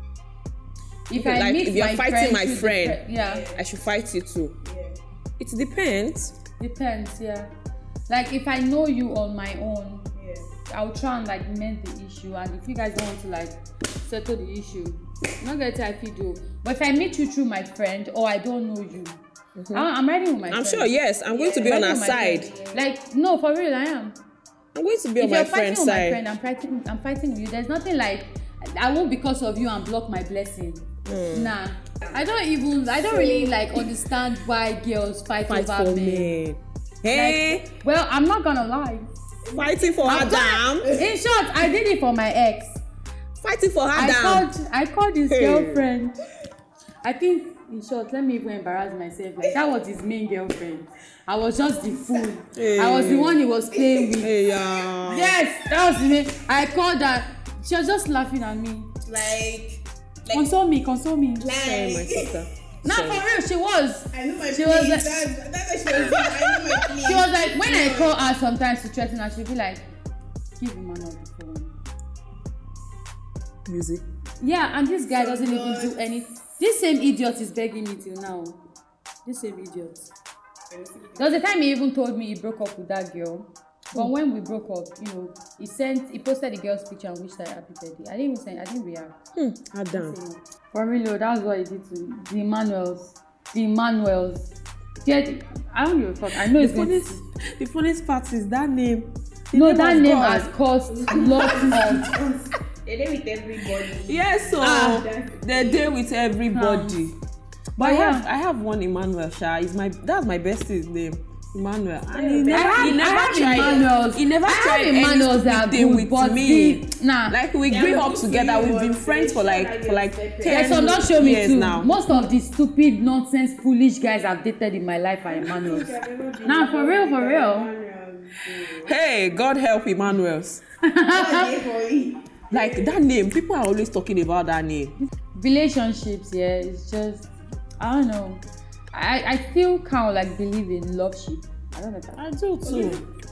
if Okay, I like, meet if you're my fighting friend my through the friend. fri- yeah I should fight you too. Yeah. It depends. depends yeah like if I know you on my own Yeah. I'll try and like mend the issue and if you guys don't want to like settle the issue I'm not gonna tell you do but if I meet you through my friend or I don't know you I, I'm riding with my Mm-hmm. I'm friend sure, yes, I'm going to be on Riding with her my side. friend. like no for real I am I'm going to be on if you're my fighting friend's with my side. friend, I'm fighting. I'm fighting with you. There's nothing like I won't because of you and block my blessing. Hmm. Nah, I don't even. I don't really like understand why girls fight, Fight over men. for me. Like, Hey, well, I'm not gonna lie. fighting for her damn. In short, I did it for my ex. Fighting for her I damn. called. I called his Hey. girlfriend. I think. In short, let me even embarrass myself. Like that was his main girlfriend. I was just the fool. I was the one he was playing with. Hey, yeah. Yes, that was me. I called her. She was just laughing at me. Like console me, console me. Nah, Sorry, my sister. for real, she was. I know my She she was place. like- that's, that's what she was doing. I know my place. She was like, when I call her sometimes to threaten her, she'll be like, give him another phone. Music. Yeah, and this guy doesn't even do any. This same idiot is begging me till now. This same idiot. There was a time he even told me he broke up with that girl. But when we broke up, you know, he sent, he posted the girl's picture and wished her happy birthday. I didn't even send, I didn't react. Hmm, her damn. For real, though, that's what he did to me. the Manuels. The Manuels. Yet, I don't give a fuck. I know it's going to. the funniest part is that name. No, that name has caused lots of. They did with everybody. Yes, so Ah. the day with everybody. But I yeah. have I have one Emmanuel Sha. Is my that's my bestie's name. Emmanuel. And he I never, have- he I never have tried Emmanuels. He never I have tried Emmanuels that are anything good, with but me. the- nah. Like we Yeah, grew but up you together. see We've what been you friends for said, like that for is like separate. ten Yeah, so don't show me years too. now. Most of the stupid, nonsense, foolish guys I've dated in my life are Emmanuels. Nah, for real, for real. Hey, God help Emmanuel's. Like that name, people are always talking about that name. Relationships, yeah, it's just. I don't know. I, I still kind of like believe in love ship. I don't know. if I- I do too.